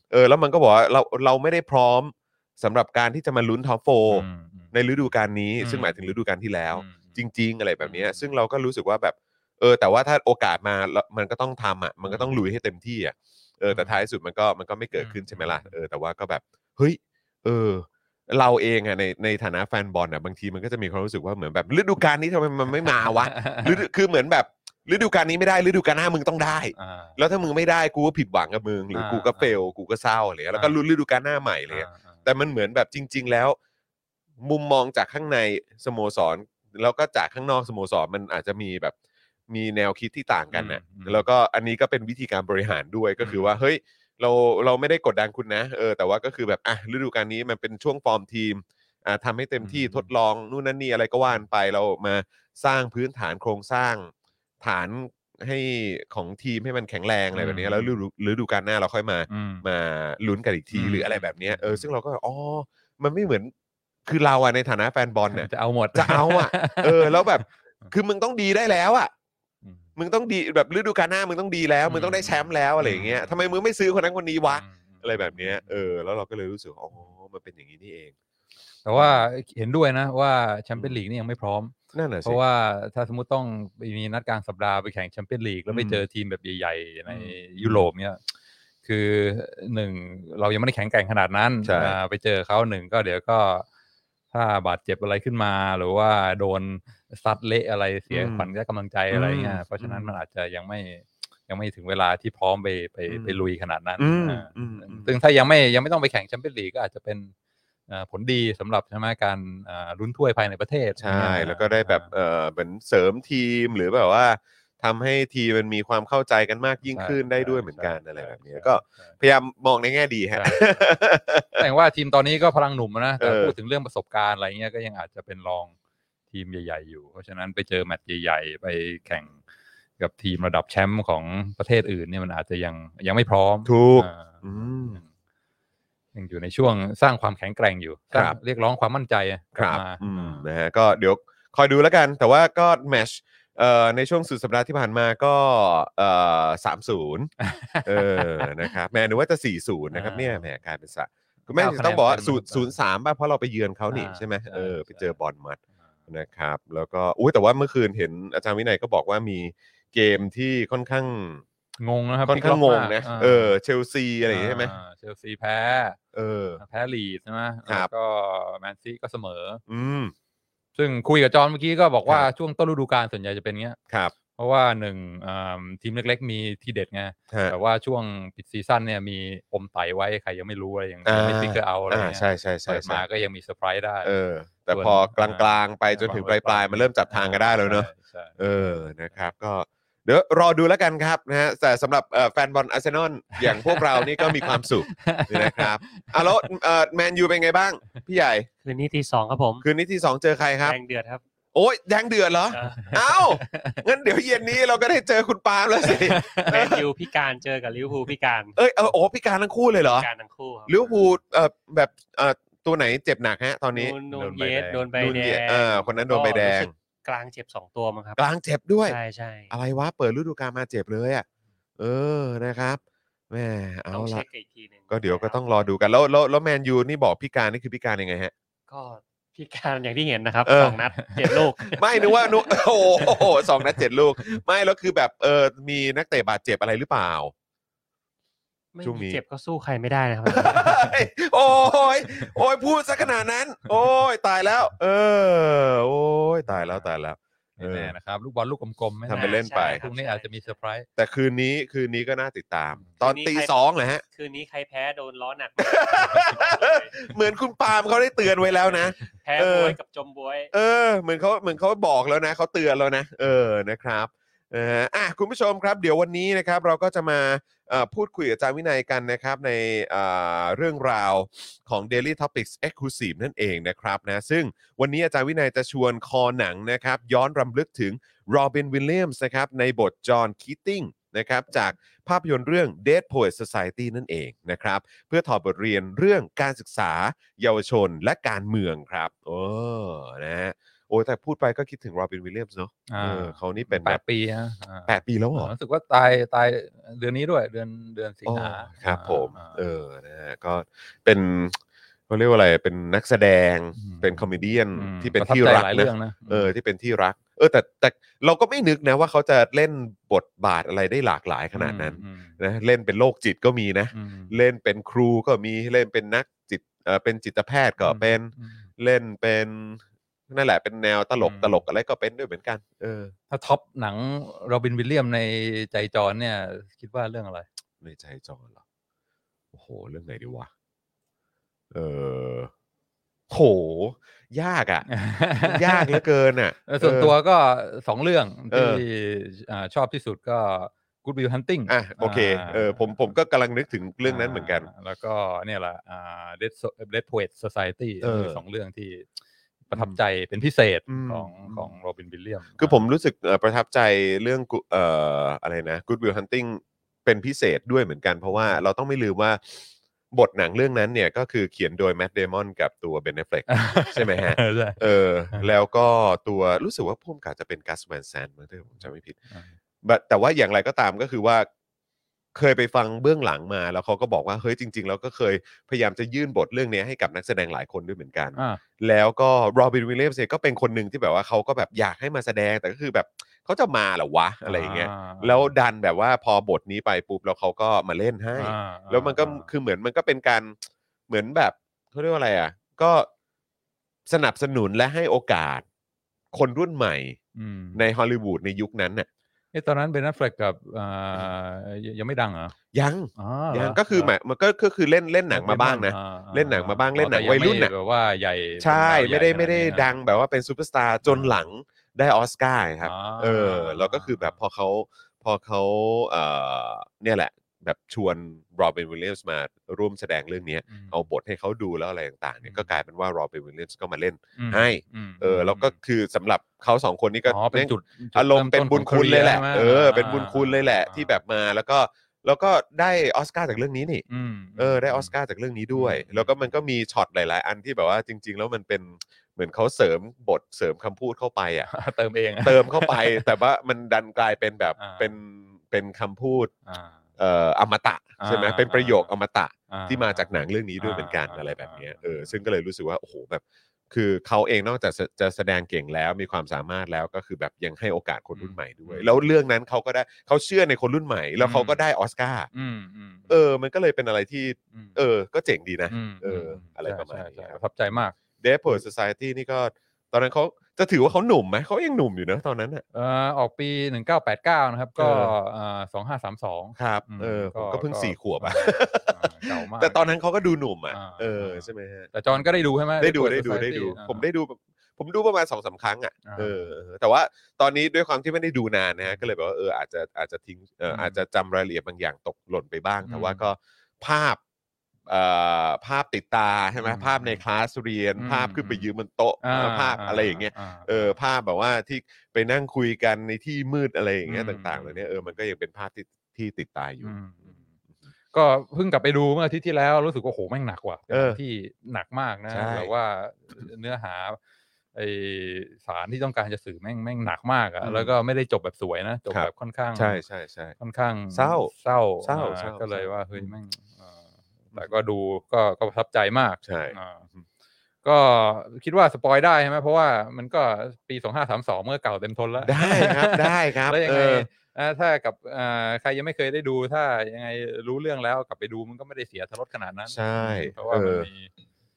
เออ แล้วมันก็บอกว่าเราเราไม่ได้พร้อมสำหรับการที่จะมาลุ้นท็อปโฟ อืมอืม ในฤดูกาลนี้ อืม ซึ่งหมายถึงฤดูกาลที่แล้ว อืม จริง ๆ อะไรแบบเนี้ย อืม ซึ่งเราก็รู้สึกว่าแบบเออ แต่ว่าถ้าโอกาสมาแล้วมันก็ต้องทำอ่ะมันก็ต้องลุยให้เต็มที่อ่ะเออแต่ท้ายสุดมันก็มันก็ไม่เกิดขึ้นใช่ไหมล่ะเออแต่ว่าก็แบบเฮ้ยเออ เราเองอ่ะในในฐานะแฟนบอลอ่ะบางทีมันก็จะมีความรู้สึกว่าเหมือนแบบฤดูกาลนี้ทำไมมันไม่มาวะฤ ดูคือเหมือนแบบฤดูกาลนี้ไม่ได้ฤดูกาลหน้ามึงต้องได้ อ่า แล้วถ้ามึงไม่ได้กูก็ผิดหวังกับมึงหรือกูก็เฟลกูก็เศร้าอะไรเงี้ยแล้วก็ลุ้นฤดูกาลหน้าใหม่อะไรเลย อ่า แต่มันเหมือนแบบจริง ๆ แล้ว มุมมองจากข้างในสโมสร แล้วก็จากข้างนอกสโมสรมันอาจจะมีแบบมีแนวคิดที่ต่างกันนะ อืมอืม แล้วก็อันนี้ก็เป็นวิธีการบริหารด้วยก็คือ ม ว่าเฮ้ย เราเราไม่ได้กดดันคุณนะเออแต่ว่าก็คือแบบอ่ะฤดูกาลนี้มันเป็นช่วงฟอร์มทีมอ่ะทำให้เต็มที่ อืม ทดลองนู่นนั่นนี่อะไรก็ว่านไปเรามาสร้างพื้นฐานโครงสร้างฐานให้ของทีมให้มันแข็งแรงอะไรแบบนี้แล้วฤดูฤดูกาลหน้าเราค่อยมา อืม มาลุ้นกันอีกที อืม หรืออะไรแบบเนี้ยเออ อืม ซึ่งเราก็อ๋อมันไม่เหมือนคือเราอะในฐานะแฟนบอลเนี่ย จะเอาหมด จะเอาอะ เออแล้วแบบคือมึงต้องดีได้แล้วอะ อืม มึงต้องดีแบบฤดูกาลหน้ามึงต้องดีแล้ว มึงต้องได้แชมป์แล้วอะไรอย่างเงี้ยทำไมมึงไม่ซื้อคนนั้นคนนี้วะอะไรแบบเนี้ยเออแล้วเราก็เลยรู้สึกว่าอ๋อมันเป็นอย่างนี้นี่เอง แต่ว่าเห็นด้วยนะว่าแชมเปี้ยนลีกนี่ยังไม่พร้อม นั่นแหละ เพ สิ ราะว่าถ้าสมมติต้องมีนัดกลางสัปดาห์ไปแข่งแชมเปี้ยนลีกแล้วไป อืม เจอทีมแบบใหญ่ ๆ ใน อื ยุโรปเนี่ยคือหนึ่งเรายังไม่ได้แข็งแกร่งขนาดนั้น ใช่ อ่าไปเจอเขาหนึ่งก็เดี๋ยวก็ ถ้าบาดเจ็บอะไรขึ้นมา หรือว่าโดนซัดเละอะไรเสียขวัญและกำลังใจอะไรเงี้ยเพราะฉะนั้นมันอาจจะยังไม่ยังไม่ถึงเวลาที่พร้อมไปไปไปลุยขนาดนั้น อืม อ่า อืมอืม ซึ่งถ้ายังไม่ยังไม่ต้องไปแข่งแชมเปี้ยนลีกก็อาจจะเป็นเอ่อผลดีสำหรับใช่ไหมการเอ่อลุ้นถ้วยภายในประเทศ ใช่ แล้วก็ได้แบบเออเหมือนเสริมทีมหรือแบบว่าทำให้ทีมมันมีความเข้าใจกันมากยิ่งขึ้นได้ด้วยเหมือนกันอะไรแบบเนี้ยก็พยายามมองในแง่ดีฮะ แต่ว่าทีมตอนนี้ก็พลังหนุ่มนะแต่ เออ พูดถึงเรื่องประสบการณ์อะไรเงี้ยก็ยังอาจจะเป็นรองทีมใหญ่ ๆ อยู่ เพราะฉะนั้นไปเจอแมตช์ใหญ่ ๆ ไปแข่งกับทีมระดับแชมป์ของประเทศอื่นเนี่ยมันอาจจะยังยังไม่พร้อม ถูก อ่า อืม ยังอยู่ในช่วงสร้างความแข็งแกร่งอยู่สร้าง ครับ เรียกร้องความมั่นใจอะก ค ลั รับ มา อืม อ่า นะฮะก็เดี๋ยวคอยดูแล้วกัน แต่ว่าก็แมชเอ่อในช่วงสุดสัปดาห์ที่ผ่านมาก็เอ่อสามศูนย์เออนะครับแหม่นึกว่าจะสี่ศูนย์นะครับเนี่ยแหมกลายเป็นสะคุณแม่จะต้องบอกว่าศูนย์ศูนย์สามป่ะเพราะเราไปเยือนเขานี่ อ่า ใช่ไหม ใช่ เออไปเจอบอลมา อ่า นะครับแล้วก็อุ้ยแต่ว่าเมื่อคืนเห็นอาจารย์วินัยก็บอกว่ามีเกมที่ค่อนข้าง งงนะครับ ค่อนข้างงพลิกล็ ง กมาก นะ า เออเชลซีอะไรอย่างงี้ใช่ไหมา เชลซีแพ้ เออ แพ้ลีดใช่ไหม ครับ แล้วก็แมนซีก็เสมอ อืม ซึ่งคุยกับจอห์นเมื่อกี้ก็บอกว่า ครับ ช่วงต้นฤดูกาลส่วนใหญ่จะเป็นเงี้ย ครับ เพราะว่าหนึ่งอ่าทีมเล็ก ๆ มีทีเด็ดไง ฮะ แต่ว่าช่วงปิดซีซั่นเนี่ยมีอมไตไว้ใครยังไม่รู้อะไรยังยังไม่ฟิกเกอร์เอาอะไร อ่า เงี้ย ใช่ใช่ใช่ เปิด ใช่ มาก็ยังมีเซอร์ไพรส์ได้ เออ แต่พอกลางๆ ไปจนถึงปลายๆมันเริ่มจับทางกันได้แล้วเนอะ ใช่ เออ นะครับ ก็เดี๋ยวรอดูแล้วกันครับนะฮะ แต่สำหรับเอ่อแฟนบอลอาร์เซนอลอย่างพวกเรานี่ก็มีความสุข นะครับอ่ะแล้วเอ่อแมนยูเป็นไงบ้าง พี่ใหญ่ คืนนี้ที่สองครับผม คืนนี้ที่ 2 เจอใครครับ แรงเดือดครับ โอ้ยแดงเดือดเหรอ เออ เอ้า งั้นเดี๋ยวเย็นนี้เราก็ได้เจอคุณปาล์มแล้วสิ แมนยูพิการเจอกับลิเวอร์พูลพิการ เอ้ยเออโอ้พิการทั้งคู่เลยเหรอ พิการทั้งคู่ครับ ลิเวอร์พูลเอ่อแบบเอ่อตัวไหนเจ็บหนักฮะ ตอนนี้ โดนเยสโดนใบ ดู แด นี่ ง เออคนนั้นโดนใบแดง ก็รู้สึกกลางเจ็บสองตัวมั้งครับ กลางเจ็บด้วย ใช่ใช่ อะไรวะ เปิดฤดูกาลมาเจ็บเลยอ่ะ เออ นะครับแหม่เอา ต้อง ละ เช็คอีกทีหนึง ก็เดี๋ยวก็ต้องรอดูกัน แล้วแล้วแล้วแมนยูนี่บอกพิการนี่คือพิการยังไงฮะ ก็พิการอย่างที่เห็นนะครับ เออ สองนัดเจ็ดลูก ไม่นึกว่า นุ โอ้โหสองนัดเจ็ดลูก ไม่แล้วคือแบบเออมีนักเตะบาดเจ็บอะไรหรือเปล่า ไม่ ช่วงนี้ มีเจ็บก็สู้ใครไม่ได้นะครับ โอ้ยโอ้ยพูดซะขนาดนั้น โอ้ยตายแล้ว เออ โอ้ยตายแล้วตายแล้ว เออ ไม่แน่นะครับลูกบอลลูกกลมๆไม่แ ทำไปเล่นไป พรุ่งนี้อาจจะมีเซอร์ไพรส์ แต่คืนนี้คืนนี้ก็น่าติดตาม ตอน คืนนี้ ตี ใคร สองเลยฮะ คืนนี้ใครแพ้โดนล้อหนัก เหมือนคุณปาล์มเขาได้เตือนไว้แล้วนะ แพ้ เออ บวยกับจมบวย เออเหมือนเขาเหมือนเขาบอกแล้วนะเขาเตือนแล้วนะ เออนะครับเอออ่ะคุณผู้ชมครับ เดี๋ยววันนี้นะครับเราก็จะมาเอ่อพูดคุยกับอาจารย์วินัยกันนะครับในเอ่อเรื่องราวของ Daily Topics Exclusive นั่นเองนะครับนะซึ่งวันนี้อาจารย์วินัยจะชวนคอหนังนะครับย้อนรำลึกถึงโรบินวิลเลียมส์นะครับในบทจอห์นคิตติ้งนะครับจากภาพยนตร์เรื่อง Dead Poet Society นั่นเองนะครับ เพื่อถอดบทเรียนเรื่องการศึกษา เยาวชนและการเมืองครับโอ้นะฮะโอ้แต่พูดไปก็คิดถึงโรบินวิลเลียมส์เนาะ อ่า เออเขานี่เป็น แป แบ ด บ ปีฮะอ่า แปดปีแล้วเหรอ รู้สึกว่าตายตายเดือนนี้ด้วย เดือนเดือนสิง อ๋อ หา ครับผม อ่า เออนะฮะก็เป็นเขาเรียกว่าอะไรเป็นนักแสดง อืม เป็นคอมเมดี้ อืม ที่เป็น ระทับ ที่ ใจ รัก หลายเรื่อง นะ นะ เออที่เป็นที่รัก เออแต่แต่เราก็ไม่นึกนะว่าเขาจะเล่นบทบาทอะไรได้หลากหลายขนาดนั้น อืม นะเล่นเป็นโรคจิตก็มีนะ อืม เล่นเป็นครูก็มีเล่นเป็นนักจิตเออเป็นจิตแพทย์ก็เป็น อืม เล่นเป็นนั่นแหละเป็นแนวตลก อืม ตลกอะไรก็เป็นด้วยเหมือนกัน เออ ถ้าท็อปหนังโรบินวิลเลียมในใจจรเนี่ย คิดว่าเรื่องอะไร ในใจจอนเหรอโอ้โห เรื่องไหนดีวะเออโห ยาก อะ่ะ มัน ยากเหลือเกินอะ่ะ เออส่วนตัวก็สองเรื่อง เอ ที่ อ อ่าชอบที่สุดก็ Good Will Hunting อ่ะโอเค า เออผมผมก็กำลังนึกถึงเรื่องนั้นเหมือนกัน าแล้วก็เนี่ยแหละอ่า Dead So- Dead Poet Society เออ มีสองเรื่องที่ประทับใจเป็นพิเศษ อืม ของของโรบินวิลเลียม คือผมรู้สึกเอ่อประทับใจเรื่อง Good- เอ่ออะไรนะ Good Will Hunting เป็นพิเศษด้วยเหมือนกัน เพราะว่าเราต้องไม่ลืมว่าบทหนังเรื่องนั้นเนี่ยก็คือเขียนโดยแมตต์เดมอนกับตัวเบนเน ฟเฟล ใช่ไหมฮะ เออใช่ เออ ฮะ แล้วก็ตัวรู้สึกว่าพุ่มกาจะเป็นกัสแวนแซนมั้งถ้าผมจำไม่ผิด อ่า But แต่ว่าอย่างไรก็ตามก็คือว่า เคยไปฟังเบื้องหลังมา แล้วเขาก็บอกว่า เฮ้ยจริง ๆ แล้วก็เคยพยายามจะยื่นบทเรื่องนี้ให้กับนักแสดงหลายคนด้วยเหมือนกัน อ่า แล้วก็โรบินวิลเลียมส์เนี่ยก็เป็นคนหนึ่งที่แบบว่าเขาก็แบบอยากให้มาแสดงแต่ก็คือแบบเขาจะมาเหรอวะอะไรอย่างเงี้ยแล้วดันแบบว่าพอบทนี้ไปปุ๊บแล้วเขาก็มาเล่นให้ อ่า แล้วมันก็ อ่า คือเหมือนมันก็เป็นการเหมือนแบบเขาเรียกว่าอะไรอ่ะ ก็สนับสนุนและให้โอกาส คนรุ่นใหม่ อืม ในฮอลลีวูดในยุคนั้นน่ะ เอ๊ะตอนนั้นเบนนัฟเฟลกกับอ่ายังยังไม่ดังเหรอ ยัง อ๋อ ยังก็คือหมายมันก็ก็คือเล่นเล่นหนังมาบ้างนะ อ่ เล่นหนังมาบ้าง อ๋อ เล่นหนัง แต่ วัยรุ่นน่ะ ไม่ได้แบบว่าใหญ่ ใช่ เป็นดาว ไม่ได้ ใหญ่ ไม่ได้ ขนานี้นะ ดังแบบว่าเป็นซูเปอร์สตาร์จนหลังได้ออสการ์ครับ อ๋อ เออ แล้วก็คือแบบพอเขาพอเขาเอ่อเนี่ยแหละ แบบชวนโรบินวิลเลียมส์มาร่วมแสดงเรื่องเนี้ย ม เอาบทให้เขาดูแล้วอะไรต่างๆเนี่ยก็กลายเป็นว่าโรบินวิลเลียมส์ก็มาเล่น อืม ให้ ม เออแล้วก็คือสำหรับเขาสองคนนี่ก็ อ๋อเป็นจุดจุด อารมณ์เป็นบุญคุณเลยแหละ ใช่ไม เออ เป็นบุญคุณเลยแหละ อ่า ที่แบบมาแล้วก็แล้วก็ได้ออสการ์จากเรื่องนี้นี่ อืม เออได้ออสการ์จากเรื่องนี้ด้วย อืม แล้วก็มันก็มีช็อตหลาย ๆ อันที่แบบว่าจริง ๆ แล้วมันเป็นเหมือนเขาเสริมบทเสริมคำพูดเข้าไปอ่ะ เติมเองอะ เติมเข้าไป แต่ว่ามันดันกลายเป็นแบบ อ่า เป็นเป็นคำพูด อ่า เอ่ออมตะใช่ไหม อ่า เป็นประโยค อ่า อมตะ อ่ ที่มาจากหนังเรื่องนี้ด้วยเหมือนกันอะไรแบบเนี้ยเออซึ่งก็เลยรู้สึกว่าโอ้โหแบบ คือเขาเองนอกจากจะจะแสดงเก่งแล้วมีความสามารถแล้วก็คือแบบยังให้โอกาสคนรุ่นใหม่ด้วย แล้วเรื่องนั้นเขาก็ได้เขาเชื่อในคนรุ่นใหม่ แล้วเขาก็ได้ออสการ์ อืมอืม เออ มันก็เลยเป็นอะไรที่ ม เออ ก็เจ๋งดีนะ ม เอออะไร ใช่ ประมาณ ใช่ นี้ ใช่ ครับ ประทับใจมาก d e a d Poets Society นี่ก็ ตอนนั้นเขา จะถือว่าเขาหนุ่มไหมเขายังหนุ่มอยู่นะตอนนั้นอ่ะ เอ่อออกปี 1989 นะครับ ก็สองห้าสามสอง ครับ อืม เออผมก็เพิ่งสี่ขวบอ่ะ อ่าเก่ามาก แต่ตอนนั้นเขาก็ดูหนุ่มอ่ะ อ่า เออใช่ไหมฮะ แต่จอห์นก็ได้ดูใช่ไหม ได้ดู เปิ ได้ดู Society ได้ดู อ่า ผมได้ดูแบบผมดูประมาณสองสามครั้งอ่ะ อ่า เออเออ แต่ว่าตอนนี้ด้วยความที่ไม่ได้ดูนานนะฮะก็เลยแบบว่าเอออาจจะอาจจะทิ้งเออ ม อาจจะจำรายละเอียดบางอย่างตกหล่นไปบ้าง แต่ อืม ว่าก็ภาพเอ่อภาพติดตาใช่ไหม อืม ภาพในคลาสเรียน อืม ภาพขึ้นไปยืนบนโต๊ะ อ่ ภาพอะไรอย่างเงี้ย า เออภาพแบบว่าที่ไปนั่งคุยกันในที่มืดอะไรอย่างเงี้ย อืม ต่างๆเหลยเนี่ยเออมันก็ยังเป็นภาพที่ที่ติดตาอยู่ มก็เพิ่งกลับไปดูเมื่ออาทิตย์ที่แล้วรู้สึกว่าโหแม่งหนักว่ะ เออ เป็นหนังที่หนักมากนะ ใช่ แบบว่าเนื้อหาไอสารที่ต้องการจะสื่อแม่งแม่งหนักมากอะ อืม แล้วก็ไม่ได้จบแบบสวยนะจบ ครับ แบบค่อนข้าง ใช่ใช่ใช่ ค่อนข้าง เศร้า เศร้า เศร้า อ่ เศร้า ก็เลย เศร้า ว่าเฮ้ยแม่งเอ่อแต่ก็ดูก็ก็ประทับใจมาก ใช่ อ่าก็คิดว่าสปอยได้ใช่ไหมเพราะว่ามันก็ปีสองห้าสามสองเมื่อเก่าเต็มทนแล้ว ได้ ครับได้ครับ แล้วยัง เอ ไง อ เอ่อถ้ากับเอ่อใครยังไม่เคยได้ดูถ้ายังไงรู้เรื่องแล้วกลับไปดูมันก็ไม่ได้เสียทรสขนาดนั้น ใช่ เพราะว่ามัน เออ มี